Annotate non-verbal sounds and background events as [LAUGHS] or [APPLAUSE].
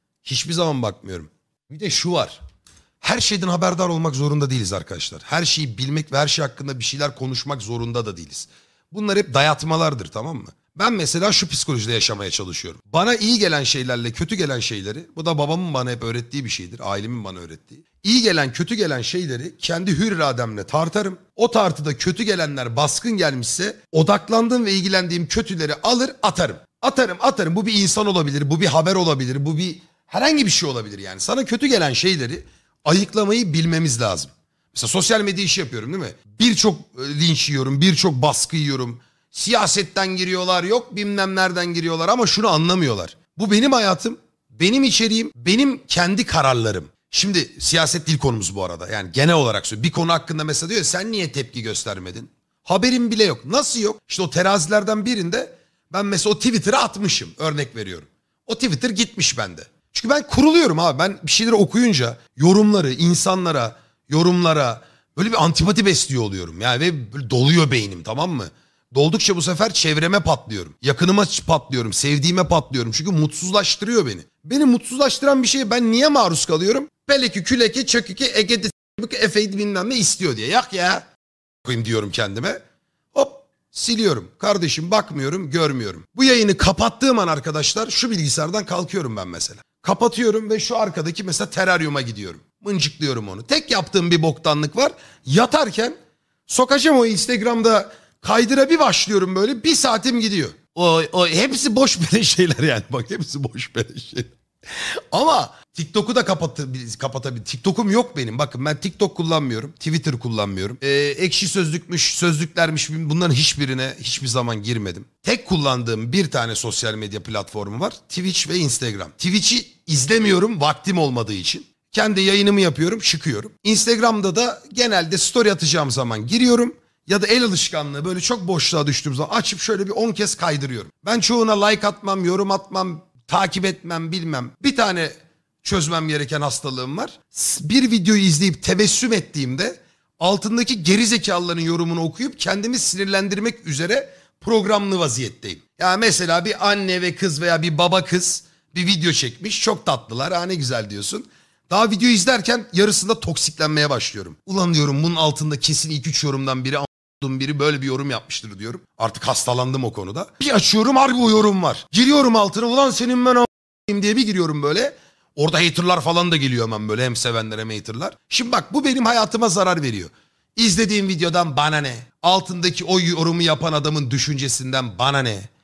Hiçbir zaman bakmıyorum. Bir de şu var. Her şeyden haberdar olmak zorunda değiliz arkadaşlar. Her şeyi bilmek ve her şey hakkında bir şeyler konuşmak zorunda da değiliz. Bunlar hep dayatmalardır tamam mı? Ben mesela şu psikolojide yaşamaya çalışıyorum. Bana iyi gelen şeylerle kötü gelen şeyleri, bu da babamın bana hep öğrettiği bir şeydir, ailemin bana öğrettiği. İyi gelen kötü gelen şeyleri kendi hür irademle tartarım. O tartıda kötü gelenler baskın gelmişse odaklandığım ve ilgilendiğim kötüleri alır atarım. Atarım atarım bu bir insan olabilir, bu bir haber olabilir, bu bir herhangi bir şey olabilir yani. Sana kötü gelen şeyleri ayıklamayı bilmemiz lazım. Mesela sosyal medya işi yapıyorum değil mi? Birçok e, linç yiyorum, birçok baskı yiyorum. Siyasetten giriyorlar, yok bilmem nereden giriyorlar ama şunu anlamıyorlar. Bu benim hayatım, benim içeriğim, benim kendi kararlarım. Şimdi siyaset değil konumuz bu arada. Yani genel olarak söylüyorum. Bir konu hakkında mesela diyor sen niye tepki göstermedin? Haberim bile yok. Nasıl yok? İşte o terazilerden birinde ben mesela o Twitter'a atmışım. Örnek veriyorum. O Twitter gitmiş bende. Çünkü ben kuruluyorum abi. Ben bir şeyleri okuyunca yorumları, insanlara, yorumlara böyle bir antipati besliyor oluyorum. Yani ve doluyor beynim tamam mı? Doldukça bu sefer çevreme patlıyorum. Yakınıma patlıyorum. Sevdiğime patlıyorum. Çünkü mutsuzlaştırıyor beni. Beni mutsuzlaştıran bir şeye ben niye maruz kalıyorum? Peleki, küleki, çöküki, egedi, efeydi bilmem ne istiyor diye. Yak ya. Koyayım diyorum kendime. Hop siliyorum. Kardeşim bakmıyorum, görmüyorum. Bu yayını kapattığım an arkadaşlar şu bilgisayardan kalkıyorum ben mesela. Kapatıyorum ve şu arkadaki mesela teraryuma gidiyorum. Mıncıklıyorum onu. Tek yaptığım bir boktanlık var. Yatarken sokacağım o Instagram'da kaydıra bir başlıyorum böyle bir saatim gidiyor. O, o hepsi boş [LAUGHS] beleş şeyler yani. Bak hepsi boş beleş şeyler. [LAUGHS] Ama TikTok'u da kapatabilir, kapatabilir. TikTok'um yok benim. Bakın ben TikTok kullanmıyorum. Twitter kullanmıyorum. Ee, ekşi sözlükmüş, sözlüklermiş bunların hiçbirine hiçbir zaman girmedim. Tek kullandığım bir tane sosyal medya platformu var. Twitch ve Instagram. Twitch'i izlemiyorum vaktim olmadığı için. Kendi yayınımı yapıyorum, çıkıyorum. Instagram'da da genelde story atacağım zaman giriyorum. Ya da el alışkanlığı böyle çok boşluğa düştüğüm zaman açıp şöyle bir 10 kez kaydırıyorum. Ben çoğuna like atmam, yorum atmam, takip etmem bilmem. Bir tane çözmem gereken hastalığım var. Bir videoyu izleyip tebessüm ettiğimde altındaki geri zekalıların yorumunu okuyup kendimi sinirlendirmek üzere programlı vaziyetteyim. Ya mesela bir anne ve kız veya bir baba kız bir video çekmiş. Çok tatlılar. Ha ne güzel diyorsun. Daha video izlerken yarısında toksiklenmeye başlıyorum. Ulan diyorum bunun altında kesin 2-3 yorumdan biri biri böyle bir yorum yapmıştır diyorum. Artık hastalandım o konuda. Bir açıyorum harbi o yorum var. Giriyorum altına ulan senin ben a**ayım diye bir giriyorum böyle. Orada haterlar falan da geliyor hemen böyle hem sevenler hem haterlar. Şimdi bak bu benim hayatıma zarar veriyor. İzlediğim videodan bana ne? Altındaki o yorumu yapan adamın düşüncesinden bana ne?